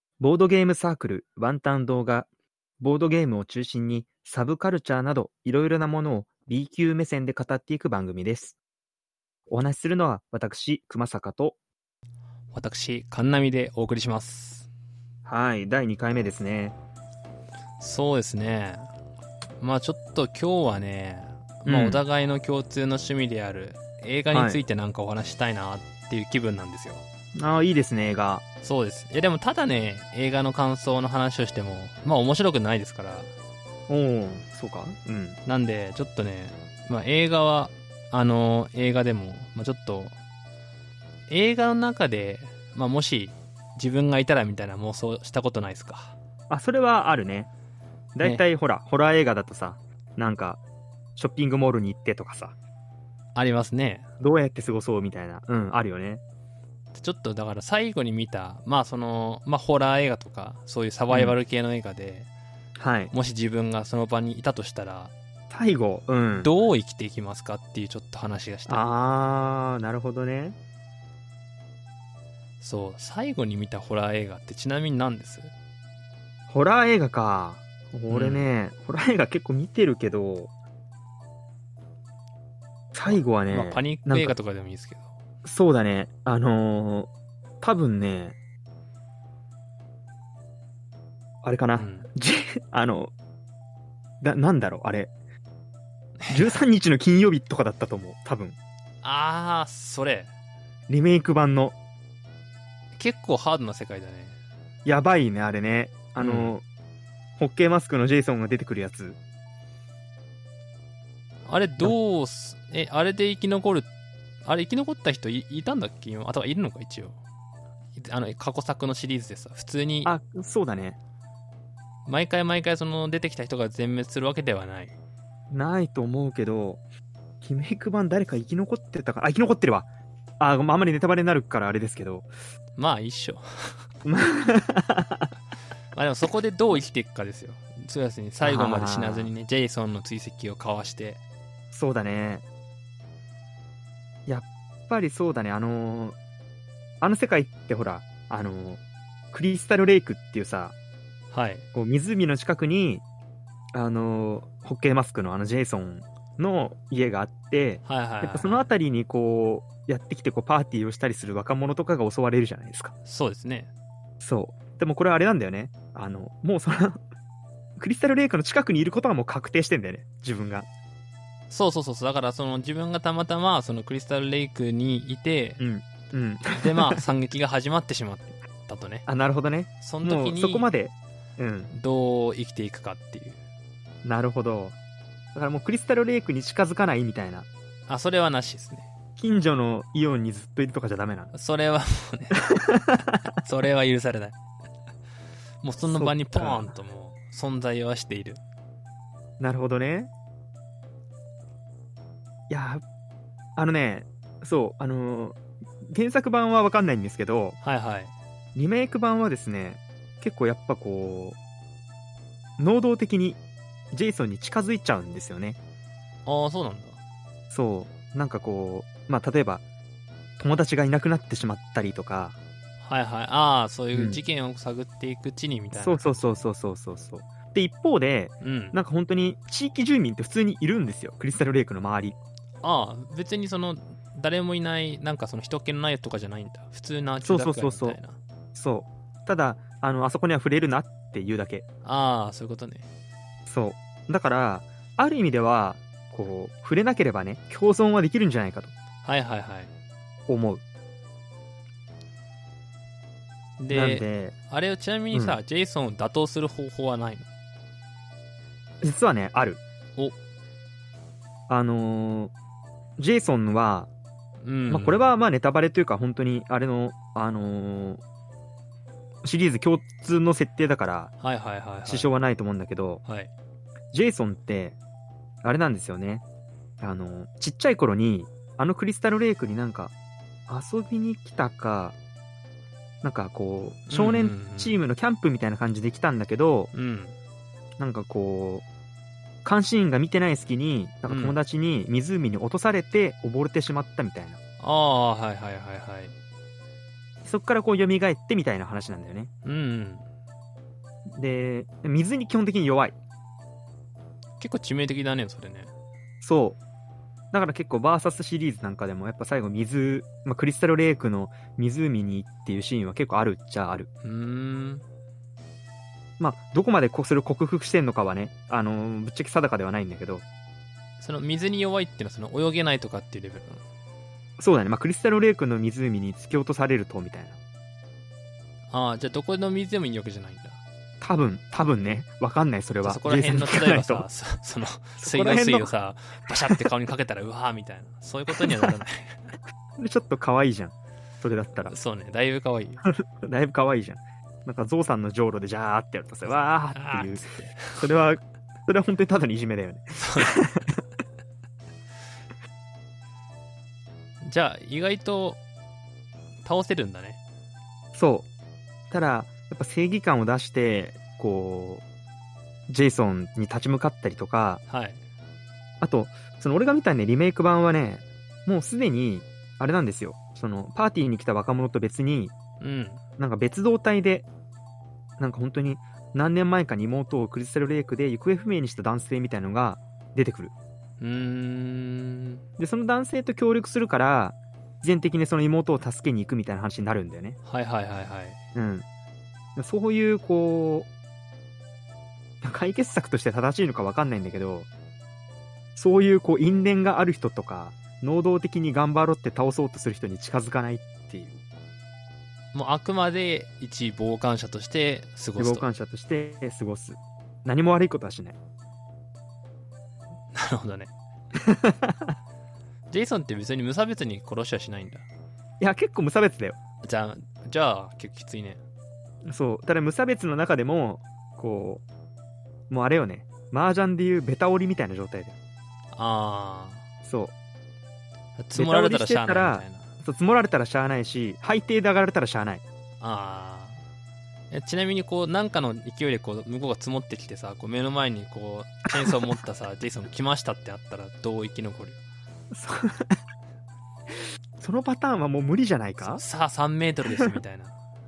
ボードゲームサークルワンタン堂が、ボードゲームを中心にサブカルチャーなどいろいろなものを B 級目線で語っていく番組です。お話しするのは私、熊坂と、私、カンナミでお送りします。はい、第2回目ですね。そうですね。まあちょっと今日はね、まうあんお互いの共通の趣味である映画についてなんかお話ししたいなっていう気分なんですよ。ああ、いいですね、映画。そうです。いやでもただね、映画の感想の話をしても、まあ面白くないですから。おお、そうかうん。なんで、ちょっとね、まあ映画は、あの、映画でも、まあちょっと、映画の中で、まあもし自分がいたらみたいな妄想したことないですか。あ、それはあるね。だいたいほら、ホラー映画だとさ、なんか、ショッピングモールに行ってとかさ、ありますね。どうやって過ごそうみたいな、うん、あるよね。ちょっとだから最後に見たまあそのまあホラー映画とかそういうサバイバル系の映画で、はい。もし自分がその場にいたとしたら最後、うん。どう生きていきますかっていうちょっと話がしたいあー、なるほどね。そう最後に見たホラー映画ってちなみに何ですホラー映画か。俺ね、ホラー映画結構見てるけど、最後はね、まあパニッなんクか映画とかでもいいですけどそうだね、あのー、多分ね、あれかな、うんじあの、だ、なんだろう、あれ。13日の金曜日とかだったと思う、多分。ああそれリメイク版の。結構ハードな世界だねやばいね、あれね。あのー、ホッケーマスクのジェイソンが出てくるやつ。あれどうすえあれで生き残るあれ生き残った人いいたんだっけ今あとはいるのか一応いあの過去作のシリーズでさ普通にあ、そうだね。毎回毎回その出てきた人が全滅するわけではないないと思うけど、リメイク版誰か生き残ってたかあ、生き残ってるわ。あ、まああんまりネタバレになるからあれですけど。まあ一 緒ままあでもそこでどう生きていくかですよそうですね最後まで死なずにねジェイソンの追跡をかわしてそうだね。やっぱりそうだね、あのーあの世界ってほら、あのークリスタルレイクっていうさ、はいこう湖の近くに、あのーホッケーマスクのあのジェイソンの家があって、はいはい、はいやっぱその辺りにこう、やってきてこうパーティーをしたりする若者とかが襲われるじゃないですか。そうですねそう。でもこれはあれなんだよね。あの、もうその、 クリスタルレイクの近くにいることはもう確定してんだよね、自分が。そうそうそうそうだからその自分がたまたまそのクリスタルレイクにいてうん。うん。でまあ惨劇が始まってしまったとねあ、なるほどね。そのも時うそこまにで。うん。どう生きていくかっていうなるほど。だからもうクリスタルレイクに近づかないみたいな。あそれはなしですね近所のイオンにずっといるとかじゃダメなの。それはもう ねそれは許されないもうその場にポーンともう存在はしているなるほどね。いや、あのね、そう、あのー原作版はわかんないんですけど、はいはいリメイク版はですね、結構やっぱこう、能動的にジェイソンに近づいちゃうんですよね。ああそうなんだそう。なんかこう、まあ例えば、友達がいなくなってしまったりとか、はいはいああそういうんう事件を探っていくうちにみたいなそうそうそうそうそうそうそう。で、一方で、うんなんか本当に地域住民って普通にいるんですよ。クリスタルレイクの周り。ああ別にその誰もいないなんかその人気のないとかじゃないんだ普通の住宅街みたいなそうそうそうそう。ただ、あの、あそこには触れるなっていうだけ。ああそういうことねそう。だから、ある意味では、こう、触れなければね、共存はできるんじゃないかとはいはいはい思う。でなんで、あれをちなみにさ、ジェイソンを打倒する方法はないの実はねあるおあのージェイソンは、うん、まあ、これはまあネタバレというか本当にあれのあのーシリーズ共通の設定だからはいはいはい、はい、支障はないと思うんだけど、はいジェイソンってあれなんですよねあのーちっちゃい頃にあのクリスタルレイクになんか遊びに来たかなんかこう少年チームのキャンプみたいな感じで来たんだけど、うんなんかこう、監視員が見てない隙に、なんか友達に湖に落とされて溺れてしまったみたいな。ああはいはいはいはいそこからこう蘇ってみたいな話なんだよね。うんうんで、水に基本的に弱い。結構致命的だねそれねそう。だから結構バーサスシリーズなんかでもやっぱ最後水、まあ、クリスタルレイクの湖にっていうシーンは結構あるっちゃある。うーんまあどこまでこそれを克服してんのかはね、あのーぶっちゃけ定かではないんだけど、その水に弱いっていうのはその泳げないとかっていうレベルなのそうだね、まあ、クリスタルレイクの湖に突き落とされるとみたいな。ああじゃあどこの水でもいいわけじゃないんだ多分、多分ね、わかんない、それじゃは。あそこら辺のジェイソン例えばに聞かないさとそそのそ水こら道辺水のをさバシャって顔にかけたらうわーみたいなそういうことにはならない ちょっと可愛いじゃん。それだったら。そうねだいぶ可愛いよだいぶ可愛いじゃん。なんかゾウさんのじょうろでジャーってやるとさ、わーっていう。つってそれは、それは本当にただのいじめだよね。じゃあ意外と倒せるんだねそう。ただ、やっぱ正義感を出して、こう、ジェイソンに立ち向かったりとか、はいあと、その俺が見たね、リメイク版はね、もうすでに、あれなんですよ。その、パーティーに来た若者と別に、うんなんか別動隊で、なんか本当に何年前かに妹をクリスタルレイクで行方不明にした男性みたいのが出てくる。うーんで、その男性と協力するから、自然的にその妹を助けに行くみたいな話になるんだよね。はいはいはいはいうん。そういう、こう、解決策として正しいのかわかんないんだけど、そういう、こう、因縁がある人とか、能動的に頑張ろうって倒そうとする人に近づかないっていう、もうあくまで一傍観者として過ごす傍とな観者として過ごす。何も悪いことはしない。るほど ねジェイソンって別に無差別に殺しはしないんだいや、結構無差別だよ。じゃあじゃあ結構きついねそう。ただ無差別の中でも、こう、もうあれよね。麻雀でいうベタ折りみたいな状態で。あそう。あ積もられたらしゃあないみたいなそう積もられたらしゃあないし、背底で上がられたらしゃあない。ああちなみにこうなんかの勢いでこう向こうが積もってきてさこう目の前にこうチェーンソー持った さジェイソン来ましたってあったらどう生き残るよそそのパターンはもう無理じゃないかさあ3メートルですみたいな